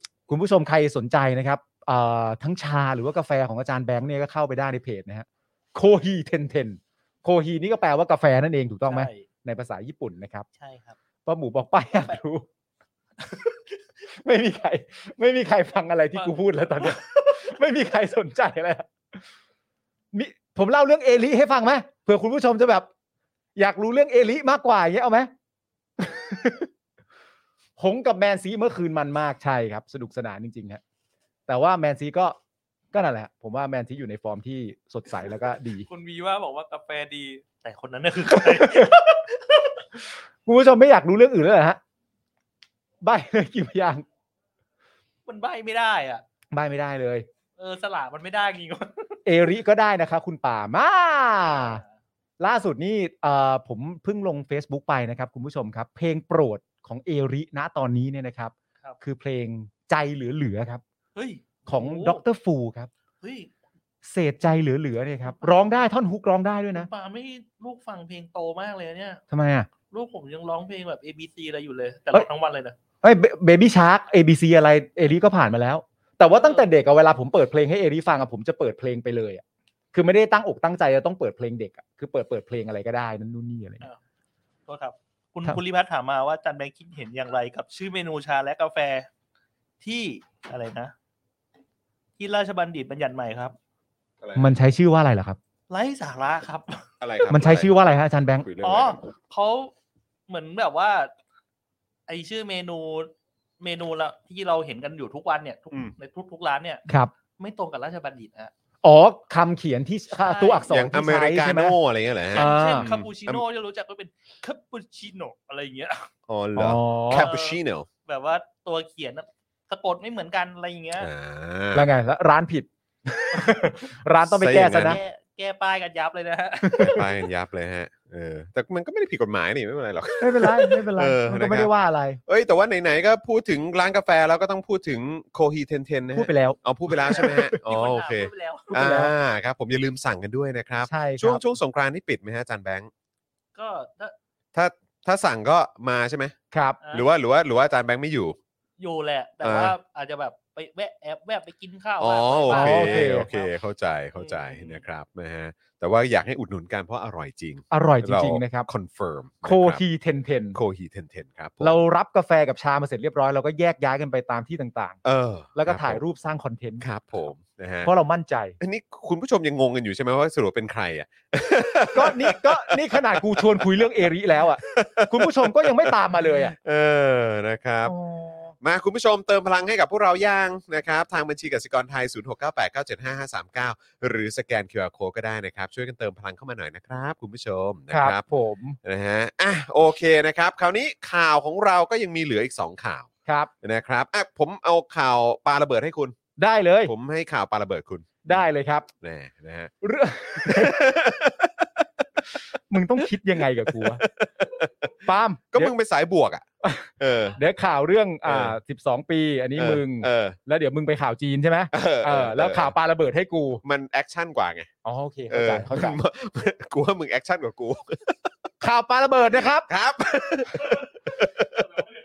คุณผู้ชมใครสนใจนะครับเอ่อทั้งชาหรือว่ากาแฟของอาจารย์แบงค์เนี่ยก็เข้าไปได้ในเพจนะฮะโคฮีเทนเทนโคฮีนี่ก็แปลว่ากาแฟนั่นเองถูกต้องไหม ใช่ ในภาษาญี่ปุ่นนะครับ ใช่ครับ ป้าหมูบอกป้าอยาก รู้ ไม่มีใคร ไม่มีใครฟังอะไรที่กูพูดแล้วตอนเนี้ย ไม่มีใครสนใจแล้วมีผมเล่าเรื่องเอลิให้ฟังไหมเผื่อคุณผู้ชมจะแบบ อยากรู้เรื่องเอลิมากกว่าอย่างเงี้ยเอาไหม หงส์กับแมนซีเมื่อคืนมันมากใช่ครับ สนุกสนานจริงๆฮะแต่ว่าแมนซีก็ก็นั่นแหละ ผมว่าแมนซีอยู่ในฟอร์มที่สดใสแล้วก็ดี คุณวีว่าบอกว่ากาแฟดี แต่คนนั้นน่ะคือใคร คุณผู้ชมไม่อยากรู้เรื่องอื่นแล้วเหรอฮะใบเลย กี่พยางค์ มันใบไม่ได้อ่ะ ใบไม่ได้เลย เออสลากมันไม่ได้จริงวะ เอริก็ได้นะคะคุณป่ามา ล่าสุดนี่เอ่อผมเพิ่งลง Facebook ไปนะครับคุณผู้ชมครับ เพลงโปรดของเอริณตอนนี้เนี่ยนะครับ ครับ คือเพลงใจเหลือๆครับ เฮ้ย ของ โโห ดรฟูครับ เฮ้ย เศษใจเหลือๆเนี่ยครับ ร้องได้ท่อนฮุกร้องได้ด้วยนะ ปาไม่ลูกฟังเพลงโตมากเลยเนี่ย ทำไมอ่ะ ลูกผมยังร้องเพลงแบบ A B C อะไรอยู่เลย แต่ เอ้ ร้อย งทั้งวันเลยนะ เอ้ยเบบี้ชาร์ก ABC อะไรเอริก็ผ่านมาแล้ว แต่ว่าตั้งแต่เด็กอะเวลาผมเปิดเพลงให้เอริฟังอะผมจะเปิดเพลงไปเลยอะคือไม่ได้ตั้งอกตั้งใจจะต้องเปิดเพลงเด็กอะคือเปิดเปิดเพลงอะไรก็ได้นั่นนู่นนี่อะไรอย่างเงี้ย โทษครับ คุณ ครับ คุณริพัฒน์ถามมาว่าจันแบงค์คิดเห็นอย่างไรกับชื่อเมนูชาและกาแฟที่อะไรนะ ที่ราชบัณฑิตบัญญัติใหม่ครับ อะไร มันใช้ชื่อว่าอะไรเหรอครับ ไร้สาระครับ อะไรครับ มันใช้ชื่อว่าอะไรฮะอาจารย์แบงค์ คุยเรื่อง อ๋อ อะไรครับ เขาเหมือนแบบว่า ไอชื่อเมนูเมนูละที่เราเห็นกันอยู่ทุกวันเนี่ยทุกในทุกทุกร้านเนี่ย ครับ ไม่ตรงกับราชบัณฑิตฮะ อ๋อคำเขียนที่อ่า ใช่ ตัวอักษ อ ร ย่างอ ที่ เม ใช้ ริกา ใช่ไหม โน่อะไรอย่างเงี้ยเหรอฮะ อ่า เช่นคาปูชิโน่จะรู้จักก็เป็นคาปูชิโน่อะไรอย่างเงี้ย อ๋อเหร อ๋ อ อ คาปูชิโน่ แบบว่าตัวเขียนน่ะสะกดไม่เหมือนกันอะไรอย่างเงี้ย อ่า แล้วไงแล้วร้านผิด ร้านต้องไป ซะอ แก้ ย่างนั้นซะนะ แก้แก้ป้ายกันยับเลยนะฮะ ไปกันยับเลยฮะเออแต่มันก็ไม่ได้ผิดกฎหมายนี่ไม่เป็นไรหรอก ไม่เป็นไรไม่เป็นไร เออ มันก็ นะครับ ไม่ได้ว่าอะไร เอ้ยแต่ว่าไหนๆก็พูดถึงร้านกาแฟแล้วก็ต้องพูดถึงโคฮีเทนเทนนะ พูด ฮะ ไปแล้ว เอาพูดไปแล้วใช่ไหมฮะอ๋อ มีนถาม โอเค พูดไปแล้ว พูด อ่ ไปแล้ว าครับ ผมอย่าลืมสั่งกันด้วยนะครับ ใช่ ช่วง ครับ ช่วงสงกรานต์ที่ปิดไหมฮะอาจารย์แบงค์ ก็ถ้า ถ้าถ้าสั่งก็มาใช่ไหม ครับ อ่ะ หรือว่าหรือว่าหรือว่าอาจารย์แบงค์ไม่อยู่ อยู่แหละ แต่ อ่า ว่าอาจจะแบบไปแวะแอบแวะไปกินข้าว อ๋อโอ บ้าง เคโอเคไปบ้าง โอเค เข้าใจเข้าใจ อืม นะครับนะฮะแต่ว่าอยากให้อุดหนุนกันเพราะอร่อยจริง อร่อยจริง ๆ นะครับ คอนเฟิร์ม โคฮีเทนเทน โคฮีเทนเทนครับผม เรารับกาแฟกับชามาเสร็จเรียบร้อยเราก็แยกย้ายกันไปตามที่ต่าง เออ ๆ แล้วก็ คบ ถ่าย ผม รูปสร้างคอนเทนต์ ครับผมนะฮะ เพราะเรามั่นใจ อันนี้คุณผู้ชมยังงงกันอยู่ใช่ไหมว่าสรุปเป็นใครอ่ะ ก็นี่ก็นี่ขนาดกูชวนคุยเรื่องเอริแล้วอ่ะคุณผู้ชมก็ยังไม่ตามมาเลยอ่ะ เออนะครับ อ๋อ มาคุณผู้ชมเติมพลังให้กับพวกเราย่างนะครับ ทางบัญชีกสิกรไทย 0698975539 หรือสแกน QR Code ก็ได้นะครับ ช่วยกันเติมพลังเข้ามาหน่อยนะครับ คุณผู้ชมนะ ค ครั รั บบ ผม นะฮะอ่ะโอเคนะครับ คราวนี้ข่าวของเราก็ยังมีเหลืออีก 2 ข่าว ครับ นะครับอ่ะผมเอาข่าวปาระเบิดให้คุณ ได้เลย ผมให้ข่าวปาระเบิดคุณ ได้เลยครับ แน่นะฮะ เรื่อง มึงต้องคิดยังไงกับกูวะปาล์ม ก็ เดี๋ มึ ยว งไปนสายบวกอ่ะ เออ เดี๋ยวข่าวเรื่องอ่า เออ สิบสองปี อันนี้ เออ มึง เออ แล้วเดี๋ยวมึงไปข่าวจีนใช่ไหม เออ เออ แล้วข่าวปาระเบิดให้กู มันแอคชั่นกว่าไง อ๋อโอเค เออเข้าใจเข้าใจ มึงกูว่า มึงแอคชั่นกว่ากู ข่าวปาระเบิดนะครับ ครับ